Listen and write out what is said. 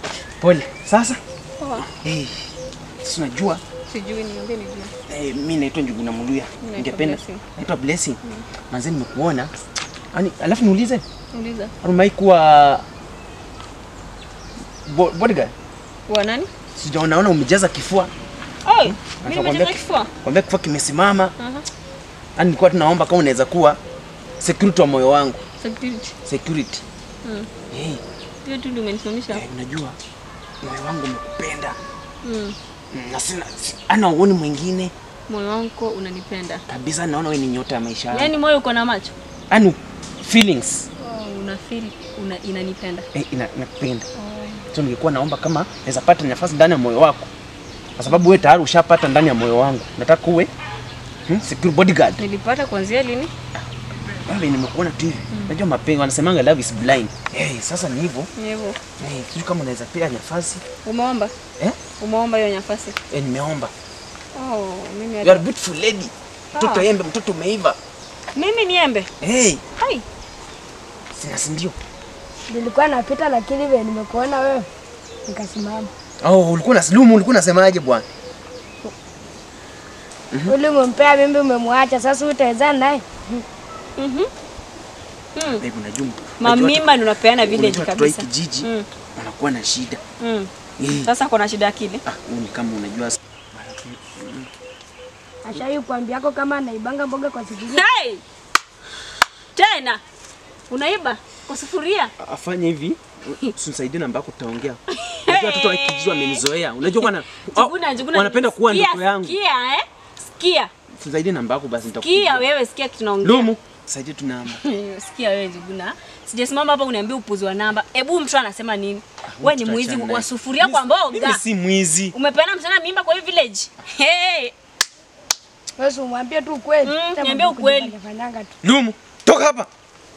Pole. Sasa? Poa. Eh. Sasa unajua Sijui niambie nijue. eh, mimi naitwa Njuguna Muluya. Naitwa Ningependa naitwa Blessing. Manze nimekuona. Ani alafu niulize, Uliza. Arumai kuwa bo- bodyguard? Wa nani? Sijaona umejaza kifua. Oi, mimi nimejaza kifua. Kwambia kifua kimesimama. Aha. Ani nilikuwa tunaomba kama unaweza kuwa security wa moyo wangu. Security. Security. Mm. Eh, Hiyo tu ndio umenisimamisha. eh, unajua moyo wangu umekupenda. Mm. Na sina ana uoni mwingine Moyo wangu unanipenda. kabisa, naona wewe ni nyota ya maisha yangu. Yaani moyo uko na macho. Yaani feelings Oh, una feel una inanipenda. eh, ina, nakupenda. So ningekuwa naomba kama naweza pata nafasi ndani ya moyo wako, kwa sababu wewe tayari ushapata ndani ya moyo wangu. Nataka uwe hmm, secure bodyguard. Nilipata kuanzia lini? Wewe nimekuona tu hivi. Najua mapenzi wanasemanga love is blind. Eh, sasa ni hivyo. Ni hivyo. Eh, sijui kama unaweza pia nafasi. Umeomba? Eh? Umeomba hiyo nafasi? Eh, hey, nimeomba. Oh, mimi You are beautiful lady. Mtoto Ah. embe, mtoto umeiva. Mimi ni embe. Hey, Hai. sina si ndio? Nilikuwa napita lakini wewe nimekuona wewe nikasimama. Oh, ulikuwa na slumu, ulikuwa unasemaje bwana? Mm -hmm. umempea mimi umemwacha, sasa utaweza naye? Mhm. Mm. Babe, unajua Mamima unapeana village kabisa. kijiji Mm. wanakuwa na shida. Mm. Eh. Sasa kuna shida akili. Ah, ni kama unajua Ashai kuambia yako kama anaibanga mboga kwa sufuria. Hey! Tena unaiba kwa sufuria? afanye hivi usinisaidie namba yako tutaongea. Unajua watoto wa kijiji wamenizoea. Unajua wana juguna. wanapenda kuwa ndoto yangu. Sikia, eh? Sikia. Usinisaidie namba yako basi Sikia wewe, sikia kitu naongea. Lumu, saidie tu namba. Sikia wewe Juguna. Sijasimama hapa uniambie upuzi wa namba. ebu mtu anasema nini? Wewe ni mwizi wa sufuria kwa mboga. Mimi si mwizi. Umepeana msichana mimba kwa hii village. Hey! Wewe umwambie tu ukweli. Mm, niambie ukweli. Lumu, toka hapa.